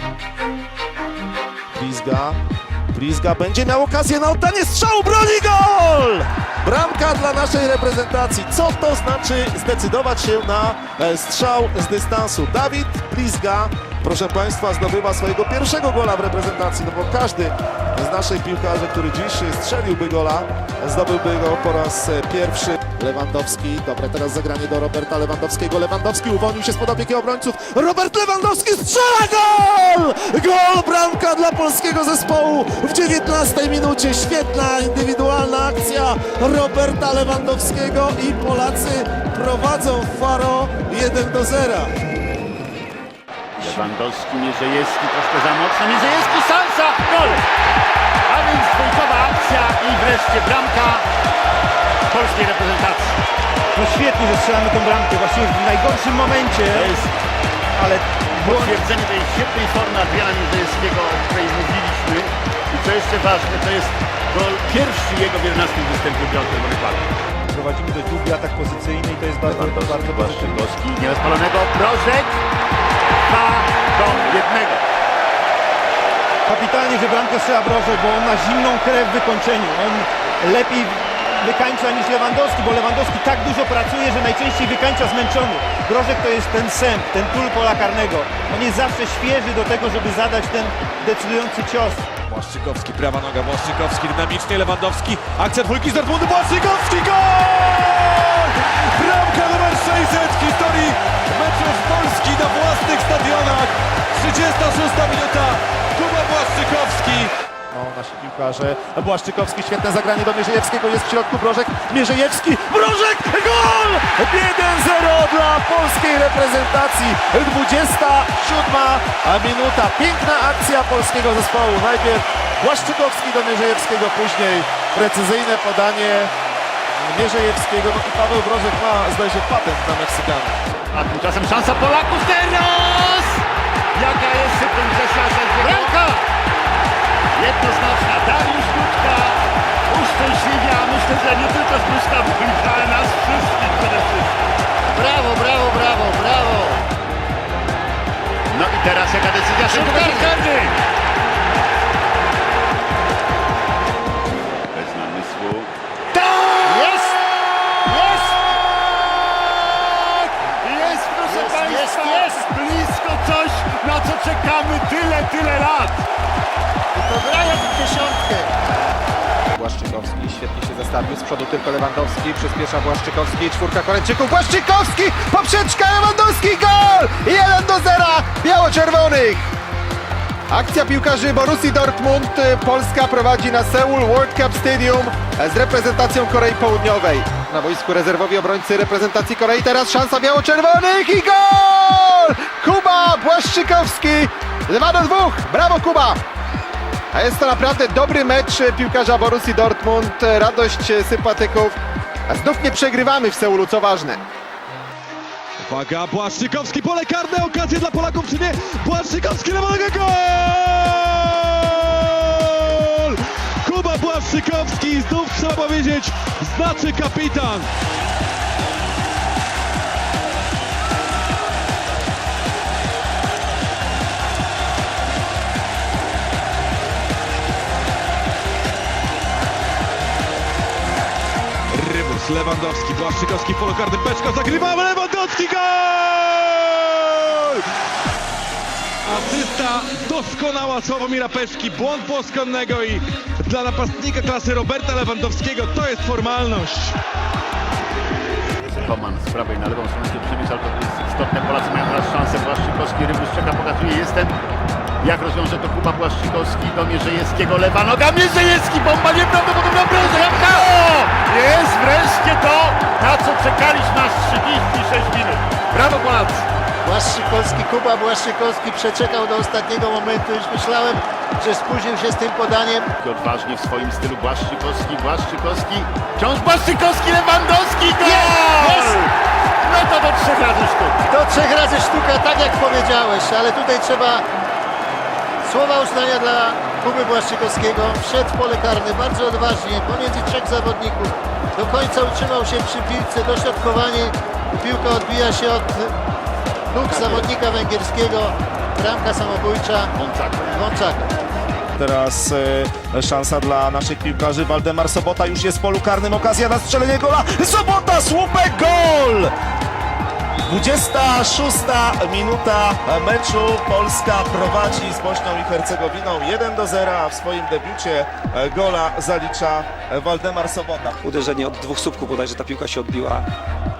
Brizga. Brizga będzie miał okazję na oddanie strzału, broni gol! Bramka dla naszej reprezentacji. Co to znaczy zdecydować się na e, strzał z dystansu? Dawid Brizga, proszę Państwa, zdobywa swojego pierwszego gola w reprezentacji, no bo każdy z naszych piłkarzy, który dziś strzeliłby gola, zdobyłby go po raz e, pierwszy. Lewandowski, dobre teraz zagranie do Roberta Lewandowskiego. Lewandowski uwolnił się spod opieki obrońców. Robert Lewandowski strzela gol! Gol, bramka dla polskiego zespołu w 19 minucie. Świetna indywidualna akcja Roberta Lewandowskiego i Polacy prowadzą Faro 1 do 0. Lewandowski, Mierzejewski troszkę za mocno, Mierzejewski, Sansa, gol! A więc dwójkowa akcja i wreszcie bramka polskiej reprezentacji. No świetnie, że strzelamy tą bramkę, właściwie w najgorszym momencie, To jest ale potwierdzenie tej świetnej formy Adriana Mierzejewskiego, o której mówiliśmy. I co jeszcze ważne, to jest gol pierwszy jego w 11 występie w Białym prowadzimy do długi atak pozycyjny i to jest bardzo, bardzo pozytywne. Błaszczykowski, niezpalonego, Brożek, 2 do 1. Kapitalnie, że bramkę strzela Brożek, bo on ma zimną krew w wykończeniu. On lepiej wykańcza niż Lewandowski, bo Lewandowski tak dużo pracuje, że najczęściej wykańcza zmęczony. Brożek to jest ten sęp, ten tul pola karnego. On jest zawsze świeży do tego, żeby zadać ten decydujący cios. Błaszczykowski, prawa noga, Błaszczykowski, dynamicznie Lewandowski, akcja dwójki z Dortmundu, Błaszczykowski gol! Bramka numer 600 w historii meczów Polski na własnych stadionach. 36 minuta, Kuba Błaszczykowski. No, nasi piłkarze. Błaszczykowski, świetne zagranie do Mierzejewskiego, jest w środku Brożek. Mierzejewski, Brożek, gol! 1-0 dla polskiej reprezentacji. 27 minuta. Piękna akcja polskiego zespołu. Najpierw Błaszczykowski do Mierzejewskiego, później precyzyjne podanie Mierzejewskiego. No i Paweł Brożek ma, zdaje się, patent na Meksykanów. A tymczasem szansa Polaków teraz! Jaka jest sekwencja Bramka! Jednoznaczna. Dariusz Dudka uszczęśliwia, myślę, że nie tylko Zbyszka Wójta, ale nas wszystkich przede wszystkim. Brawo, brawo, brawo, brawo! No i teraz jaka decyzja? Szybka czekamy tyle, tyle lat! To grają w dziesiątkę. Błaszczykowski świetnie się zestawił, z przodu tylko Lewandowski, przyspiesza Błaszczykowski, czwórka Koreńczyków, Błaszczykowski, poprzeczka Lewandowski, gol! 1 do 0 biało-czerwonych! Akcja piłkarzy Borussii Dortmund, Polska prowadzi na Seoul World Cup Stadium z reprezentacją Korei Południowej. Na boisku rezerwowi obrońcy reprezentacji Korei, teraz szansa biało-czerwonych i gol! Kuba Błaszczykowski, 2 do 2, brawo Kuba! A jest to naprawdę dobry mecz piłkarza Borussii Dortmund, radość sympatyków. A znów nie przegrywamy w Seulu, co ważne. Uwaga, Błaszczykowski, pole karne, okazja dla Polaków czy nie? Błaszczykowski, lewa noga, gol! Kuba Błaszczykowski, znów trzeba powiedzieć, znaczy kapitan. Lewandowski, Błaszczykowski, pole karne, beczka, zagrywamy, Lewandowski, gol! Asysta doskonała Sławomira Peszki, błąd płoskonnego i dla napastnika klasy Roberta Lewandowskiego to jest formalność. Koman z prawej na lewą stronę się przeniósł, ale to jest istotne. Polacy mają teraz szansę. Błaszczykowski, Rybus czeka, pokazuje, jestem. Jak rozwiąże to Kuba Błaszczykowski do Mierzejewskiego, lewa noga, Mierzejewski, Kuba Błaszczykowski przeczekał do ostatniego momentu. Już myślałem, że spóźnił się z tym podaniem. Odważnie w swoim stylu Błaszczykowski, Błaszczykowski, wciąż Błaszczykowski, Lewandowski, gol! jest! No to do trzech razy sztuki. Do trzech razy sztuka, tak jak powiedziałeś, ale tutaj trzeba słowa uznania dla Kuby Błaszczykowskiego. Wszedł w pole karne bardzo odważnie, pomiędzy trzech zawodników. Do końca utrzymał się przy piłce, dośrodkowanie. Piłka odbija się od nóg zawodnika węgierskiego. Bramka samobójcza Wącaka. Wączaka. Teraz e, szansa dla naszych piłkarzy. Waldemar Sobota już jest w polu karnym. Okazja na strzelenie gola. Sobota, słupek, gol! 26 minuta meczu. Polska prowadzi z Bośnią i Hercegowiną 1 do 0, a w swoim debiucie e, gola zalicza e, Waldemar Sobota. uderzenie od dwóch słupków bodajże ta piłka się odbiła.